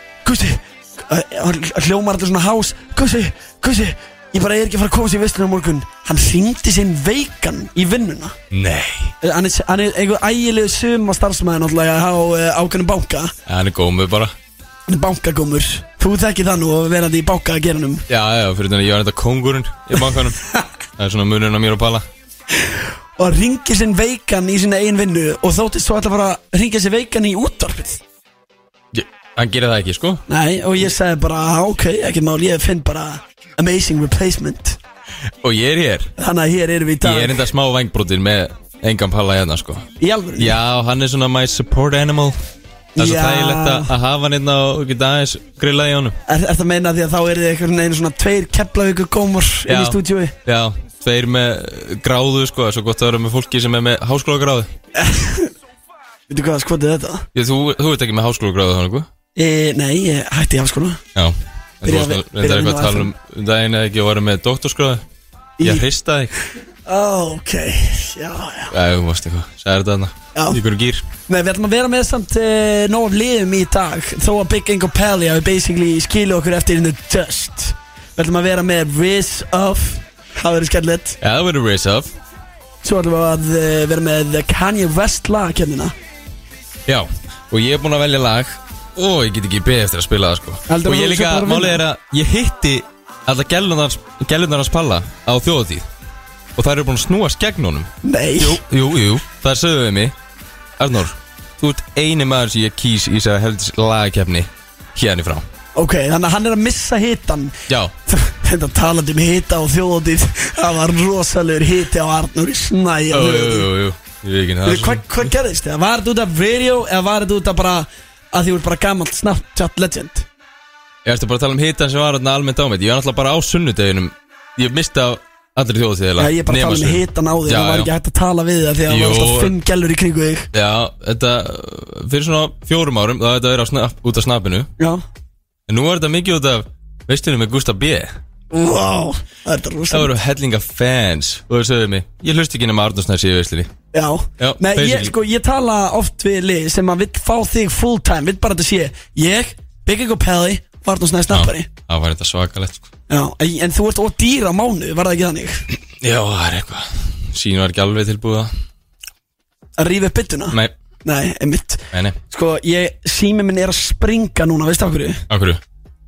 Gusti uh, hann Hljómar allir svona hás Gusti, Gusti Ég bara er ekki að fara að koma sér í vestlunum morgun Hann hringdi sinn veikan í vinnuna Nei Eh, Hann er, hann er einhver ægilegu suma starfsmæði náttúrulega á uh, ákveðnum banka Hann er gómið bara Hann er bankagómur Þú þekkir það nú að vera því í banka að gera hennum Já, já, fyrir þannig að ég var þetta kongurinn í bankanum Það er svona munurinn á mér og pala og ringir sinn veikan í sinna eigin vinnu og þóttist svo ætla að fara að ringja sér veikan í útvarpið ég, Hann gerir það ekki, sko Nei, og ég sagði bara, ok, ekki mál, ég finn bara amazing replacement Og ég er hér Þannig að hér erum við í dag Ég er enda smá vangbrotinn með engan pala hérna, sko í alvöru Já, hann er svona my support animal Það er svo Já. þægilegt að að hafa hann hérna og geta aðeins grillaði í honum Er, er það að meina því að þá eru þið einhvern veginn svona tveir keflavíku gómur inn í Já. stúdíói Já, þeir með gráðu, sko Það er svo gott að vera með fólki sem er með háskólagráðu Veitu hvað skvotið þetta? Ég, Þú, þú ert ekki með háskólagráðu þannig, hvað? E, nei, ég hætti í háskóla Já En þú Byrja varst að- nú- byrja reyndar að eitthvað vinna á að tala um um daginn eða ekki að vera með doktorskráðu Í- Ég hrista þig Ok, já, já Já, þú varst eitthvað, sagði þetta Já. þarna Í hverju gýr Nei, við ætlum að vera með samt e, nóg af liðum í dag Þó að Big Ingo Pelli hafi basically skilu okkur eftir in the dust Við ætlum að vera með Riz Off Það verður skellilegt Já, það verður raise up Svo ætlum við að e, vera með Kanye West lag kemdina Já, og ég er búinn að velja lag Og ég get ekki beðið eftir að spila það sko Heldur Og þú ég að þú líka, sért bara að málið vinna? er að ég hitti Alla gælunar, gælunar hans palla Á þjóðatíð Og það eru búin að snúast gegn honum Nei Jú, jú, jú, það sögðu við mig Arnór, þú ert eini maður sem ég kýs í þess að heldis lagakefni Hérna í frá Ok, þannig að hann er að missa hitan Já, Þetta talandi um hita og þjóðatíð Það var rosalegur hiti á Arnur í snæ jú, jú, jú, jú. Ég veit ekki, það er Hvað svo- hva gerðist það? Var þetta út af video eða var þetta út af bara að því voru bara gamalt Snapchat legend? Ég ætti bara að tala um hitan sem var þarna almennt á mig Ég var náttúrulega bara á sunnudeginum Ég misti af allri þjóðatíðila Já, ég er bara að tala um hitan á þig, Já, það var já. ekki hægt að tala við það því að það var Jú. alltaf fimm gælur í kringu þig Já, þetta uh, Fyrir svona fjórum árum Það þetta verið á snap, út af snappinu Já En nú er þetta mikið út af Veistunum með Gustaf B Wow, það er þetta Það rosalega voru hellinga fans Og þau sögðu mig Ég hlust ekki nema Arnarsnær síðu veistunni Já, Já, Nei, ég, basically. sko, ég tala oft við lið sem að vill fá þig full time, vill bara að þetta sé Ég, Big Ego Pelli, Varnum Snæði Snappari Já, Það var þetta svakalegt sko. en, en þú ert of dýr á mánu, var það ekki þannig? Já, það er eitthvað Sín var ekki alveg tilbúða Að rífa upp byttuna? Nei, Nei, einmitt nei, nei Sko, ég, sími minn er að springa núna, veistu af hverju? Akkur